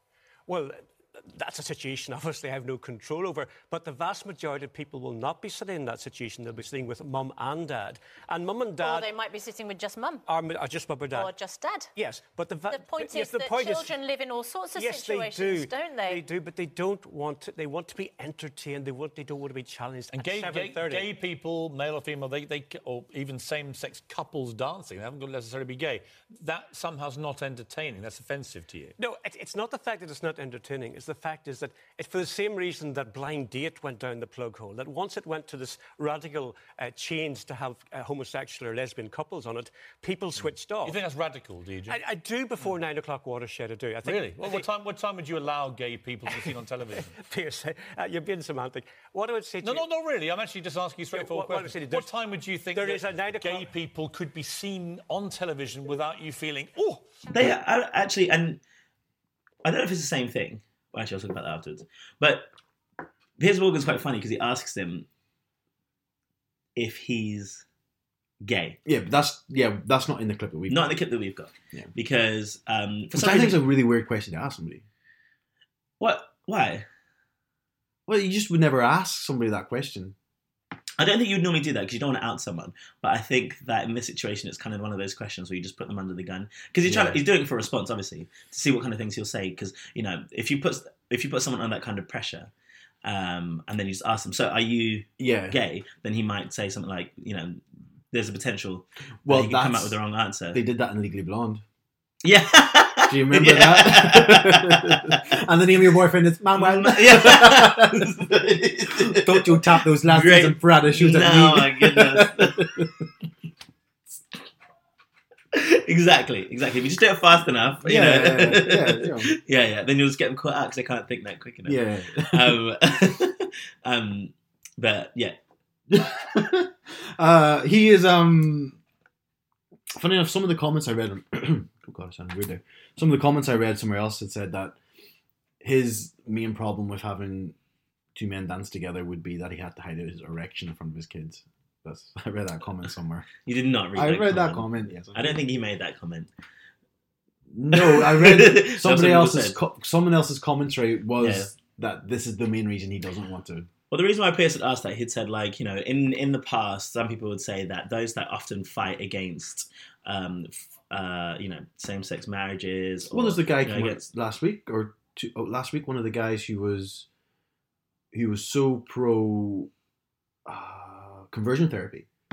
Well, that's a situation obviously I have no control over, but the vast majority of people will not be sitting in that situation. They'll be sitting with mum and dad. And mum and Or dad they might be sitting with just mum are, are just mum and dad. or just dad. Yes, but the, va- The point yes, is that children live in all sorts of yes, situations, they do. don't they? They do, but they don't want. To, they want to be entertained. They want. They don't want to be challenged. And at gay, gay, 7:30. gay people, male or female, they, they c- or even same-sex couples dancing, they haven't got to necessarily be gay. That somehow's not entertaining. That's offensive to you. No, it, it's not the fact that it's not entertaining. It's the fact is that it, for the same reason that Blind Date went down the plug hole, that once it went to this radical uh, change to have uh, homosexual or lesbian couples on it, people switched off. Hmm. You think that's radical, do you? Jim? I, I do before nine o'clock watershed. I do. I think really? What, what time? What time would you allow gay people to be seen on television? Pierce, uh, you're being semantic. What I would say to No, no, you- not really. I'm actually just asking you a what- straightforward what I'm question. saying is What, there's- time would you think there that is a nine gay o'clock- people could be seen on television without you feeling, oh, They are I- actually, and I don't know if it's the same thing. Well, actually, I'll talk about that afterwards. But Piers Morgan's quite funny because he asks him if he's gay. Yeah, but that's yeah, that's not in the clip that we. Not in the clip that we've got. Yeah. Because um, for which some I think is reason, a really weird question to ask somebody. what? Why? Well, you just would never ask somebody that question. I don't think you'd normally do that because you don't want to out someone. But I think that in this situation, it's kind of one of those questions where you just put them under the gun because he's trying. Yeah. he's doing it for a response, obviously, to see what kind of things he'll say. Because you know, if you put if you put someone under that kind of pressure, um, and then you just ask them, "So are you Yeah. gay?" Then he might say something like, "You know, there's a potential Well, that he could come that's- out with the wrong answer." They did that in Legally Blonde. yeah. Do you remember that? and the name of your boyfriend is Manuel. Yeah. Don't you tap those last Great. names and Prada shoes no, at me. my goodness. exactly, exactly. If you just do it fast enough, you Yeah, know. yeah, yeah, yeah. yeah, yeah. Then you'll just get them caught out because they can't think that quick enough. Yeah. Um, um, but yeah, uh, he is. Um, funny enough, some of the comments I read. On, oh god, I sound weird there. Some of the comments I read somewhere else had said that his main problem with having two men dance together would be that he had to hide his erection in front of his kids. That's I read that comment somewhere. you did not read. I that read that comment. comment. Yes. I don't think he made that comment. No, I That's read what somebody people else's said. co- someone else's commentary was Yeah. that this is the main reason he doesn't want to. Well, the reason why Pierce had asked that, he'd said like, you know, in in the past, some people would say that those that often fight against, um, f- uh, you know, same sex marriages. Well, there's the guy you know, came out against- last week or two, oh, last week. One of the guys who was he was so pro uh, conversion therapy.